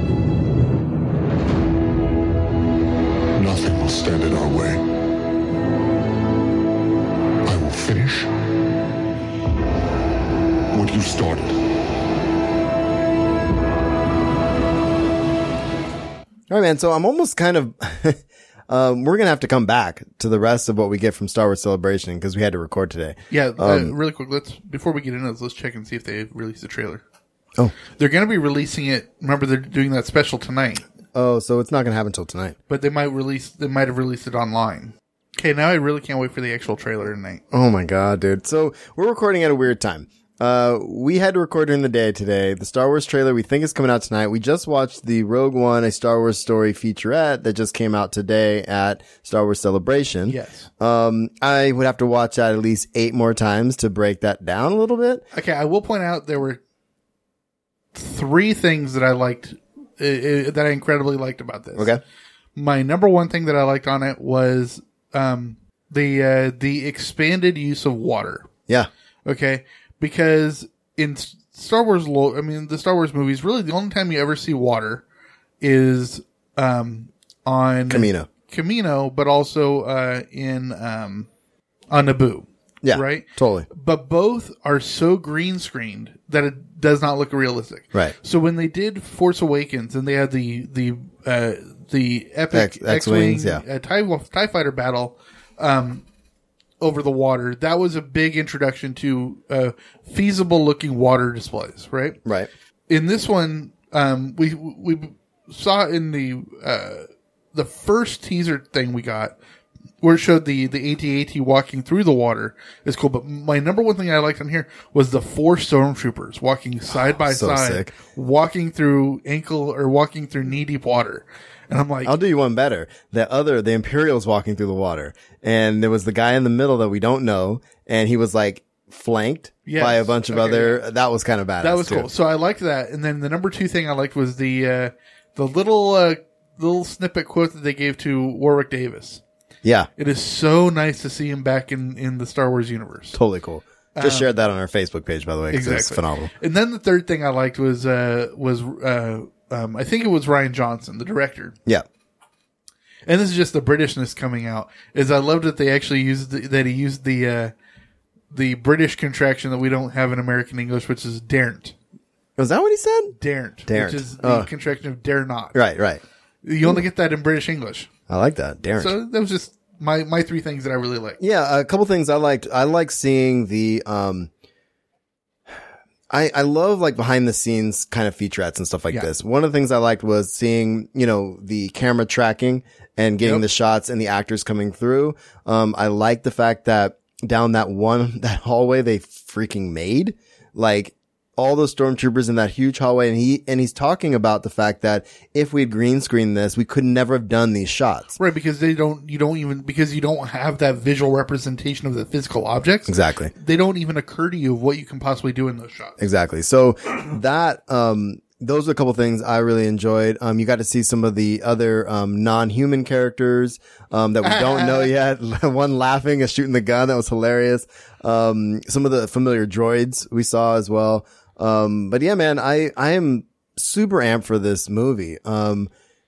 Nothing will stand in our way. I will finish what you started. All right, man. So I'm almost kind of. Um, we're gonna have to come back to the rest of what we get from Star Wars Celebration because we had to record today. Yeah, uh, really quick. Let's before we get into this, let's check and see if they released the trailer. Oh, They're going to be releasing it. Remember, they're doing that special tonight, oh, so it's not gonna happen till tonight. but they might release. They might have released it online. Okay, now I really can't wait for the actual trailer tonight. Oh my god, dude. So we're recording at a weird time. Uh, we had to record during the day today. The Star Wars trailer we think is coming out tonight. We just watched the Rogue One, a Star Wars story featurette that just came out today at Star Wars Celebration. Yes. Um, I would have to watch that at least eight more times to break that down a little bit. Okay, I will point out there were eh, three things that I liked uh, uh, that I incredibly liked about this. My number one thing that I liked on it was um, the uh, the expanded use of water. Yeah. Okay, because in S- Star Wars, lo- I mean, the Star Wars movies, really the only time you ever see water is um, on Camino. Camino, but also uh, in um, on Naboo. Yeah. Right? Totally. But both are so green screened that it does not look realistic. Right. So when they did Force Awakens and they had the the uh, the epic X- X-wing, X-wings, yeah. uh, tie, tie fighter battle um, over the water, that was a big introduction to uh, feasible looking water displays. Right Right. in this one, um, we we saw in the uh, the first teaser thing we got where it showed the the AT-AT walking through the water is cool. But my number one thing I liked on here was the four stormtroopers walking side by Oh, so side, sick. walking through ankle or walking through knee deep water, and I'm like, I'll do you one better. The other, the Imperial's walking through the water, and there was the guy in the middle that we don't know, and he was like flanked Yes. by a bunch of Okay, other. That was kind of badass. that was too. cool. So I liked that. And then the number two thing I liked was the uh, the little uh, little snippet quote that they gave to Warwick Davis. Yeah, It is so nice to see him back in, in the Star Wars universe. totally cool. Um, Just shared that on our Facebook page, by the way. 'cause It's phenomenal. And then the third thing I liked was uh, was uh, um, I think it was Ryan Johnson, the director. Yeah, And this is just the Britishness coming out. Is I loved that they actually used the, that he used the uh, the British contraction that we don't have in American English, which is daren't. was that what he said? Daren't, Daren't. which is the Ugh. contraction of dare not. Right, right. You only get that in British English. I like that, Darren. So that was just my my three things that I really liked. yeah, a couple things I liked. I like seeing the um I I love like behind the scenes kind of featurettes and stuff like Yeah. this. One of the things I liked was seeing, you know, the camera tracking and getting Yep. the shots and the actors coming through. Um I like the fact that down that one that hallway they freaking made like all those stormtroopers in that huge hallway and he and he's talking about the fact that if we had green screened this, we could never have done these shots. Right, because they don't, you don't even, because you don't have that visual representation of the physical objects. Exactly. They don't even occur to you of what you can possibly do in those shots. Exactly. So that um those are a couple things I really enjoyed. Um you got to see some of the other um non-human characters um that we don't know yet. One laughing and shooting the gun that was hilarious. Um some of the familiar droids we saw as well. Um but yeah man, I I am super amped for this movie. Um